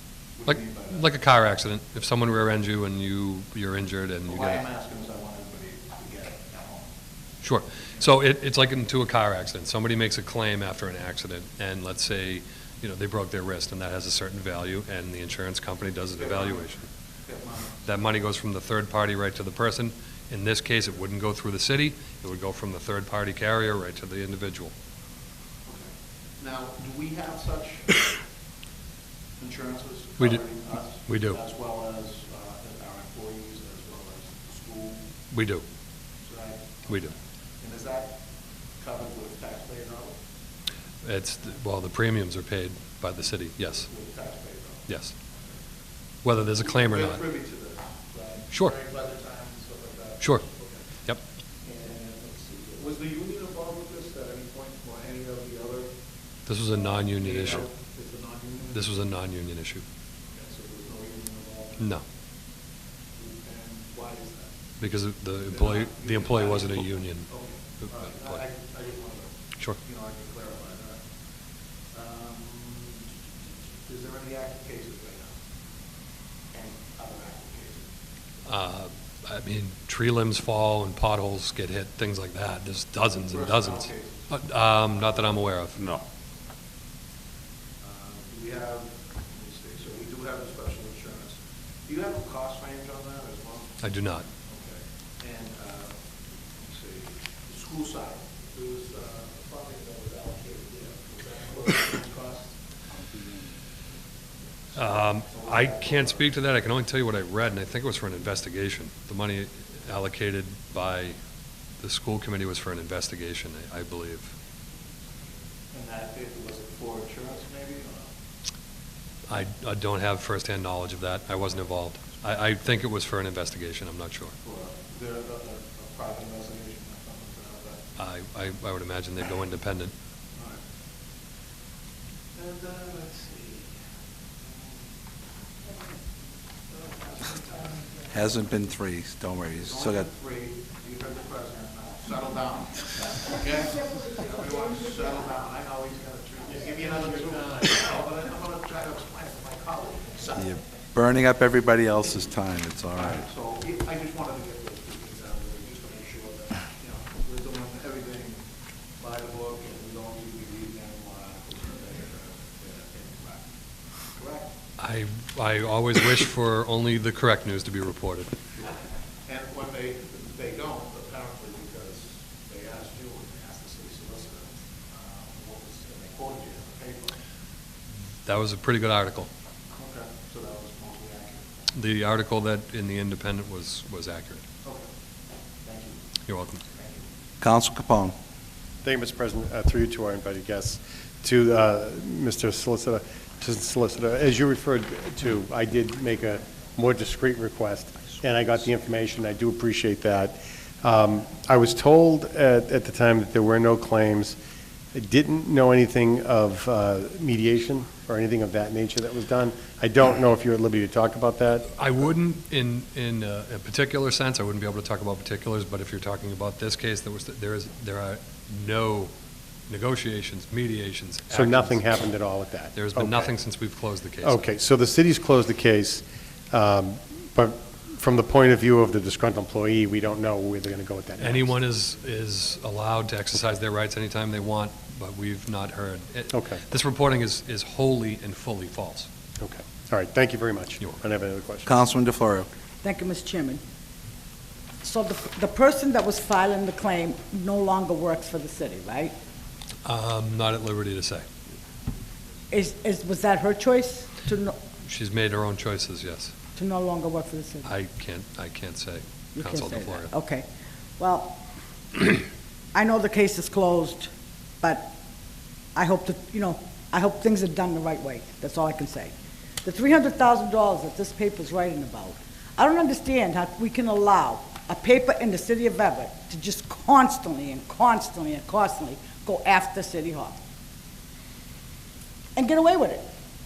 what Like, do you mean by that? like a car accident, if someone rear-ends you and you, you're injured and you Why I'm get. asking is I want everybody to get it at home. Sure. So it, it's like into a car accident. Somebody makes a claim after an accident and let's say, you know, they broke their wrist and that has a certain value and the insurance company does an evaluation. Get mine. That money goes from the third party right to the person. In this case, it wouldn't go through the city. It would go from the third-party carrier right to the individual. Okay. Now, do we have such insurances We do. covering us? We do. As well as uh, our employees, as well as the school, We do. right? We do. And is that covered with taxpayer dollars? It's, well, the premiums are paid by the city, yes, With taxpayer dollars? yes. Whether there's a claim or not. We're privy to this, right? Sure. During budget time and stuff like that? Sure. Okay. Yep. And let's see, was the union involved with this at any point, or any of the other? This was a non-union Yeah. issue. It's a non-union? This was a non-union issue. Okay, so there was no union involved? No, And why is that? because of the employee, the employee wasn't a union. Okay, all right, I, I I just wanted to. Sure. You know, I can clarify that. Um, Is there any active cases right now? Any other active cases? Uh, I mean, tree limbs fall and potholes get hit, things like that. There's dozens and Personnel dozens. cases. Uh, Um, not that I'm aware of. No. Uh, Do we have, let me see, so we do have a special insurance. Do you have a cost range on that as well? I do not. Okay, and, uh, let's see, the school side, there was uh, funding that was allocated there. Was that for the cost? Um, I can't speak to that. I can only tell you what I read, and I think it was for an investigation. The money allocated by the school committee was for an investigation, I I believe. And that, it was it for insurance maybe, or? I I don't have firsthand knowledge of that. I wasn't involved. I I think it was for an investigation, I'm not sure. For, there, a, a a private investigation or something to that. effect. I I I would imagine they'd go independent. All right. And, uh, let's see. Hasn't been three, don't worry, you It's still only got, been three, you heard the president, now settle down, okay? Everyone, settle down, I know he's gonna treat, give you another two minutes, but I'm gonna try to explain it to my colleague. Settle. you're burning up everybody else's time, it's all All right. right, so I- I just wanted to get those two things out of the way, just to make sure that, you know, we're doing everything by the book, and we don't need to be reading uh, any more articles or things Correct? I I always wish for only the correct news to be reported. And when they, they don't, apparently because they asked you, and they asked the city solicitor, uh, what was, and they quoted you in the paper. That was a pretty good article. Okay. So that was mostly accurate. The article that in The Independent was was accurate. Okay. Thank you. You're welcome. Thank you. Counsel Capone, Thank you, Mr. President, Uh, through you to our invited guests, to uh, Mr. Solicitor, to Solicitor, as you referred to, I did make a more discreet request, and I got the information, I do appreciate that. Um, I was told at, at the time that there were no claims, I didn't know anything of uh, mediation or anything of that nature that was done. I don't know if you're at liberty to talk about that. I wouldn't, in, in a a particular sense, I wouldn't be able to talk about particulars, but if you're talking about this case, there was, there is, there are no negotiations, mediations. So nothing actions. happened at all with that? There's been Okay. nothing since we've closed the case. Okay, so the city's closed the case, um, but from the point of view of the disgruntled employee, we don't know where they're going to go with that. next. Anyone is, is allowed to exercise their rights anytime they want, but we've not heard. it- Okay. This reporting is, is wholly and fully false. Okay, all right, thank you very much. You're welcome. I don't have any other questions. Councilman DeFlorio. Thank you, Mr. Chairman. So the, the person that was filing the claim no longer works for the city, right? I'm not at liberty to say. Is, is, was that her choice to no, She's made her own choices, yes. to no longer work for the city? I can't, I can't say. You can't Counsel say DeFlorio. that. Okay. Well, I know the case is closed, but I hope that, you know, I hope things are done the right way. That's all I can say. The three hundred thousand dollars that this paper's writing about, I don't understand how we can allow a paper in the city of Everett to just constantly and constantly and constantly go after City Hall and get away with it.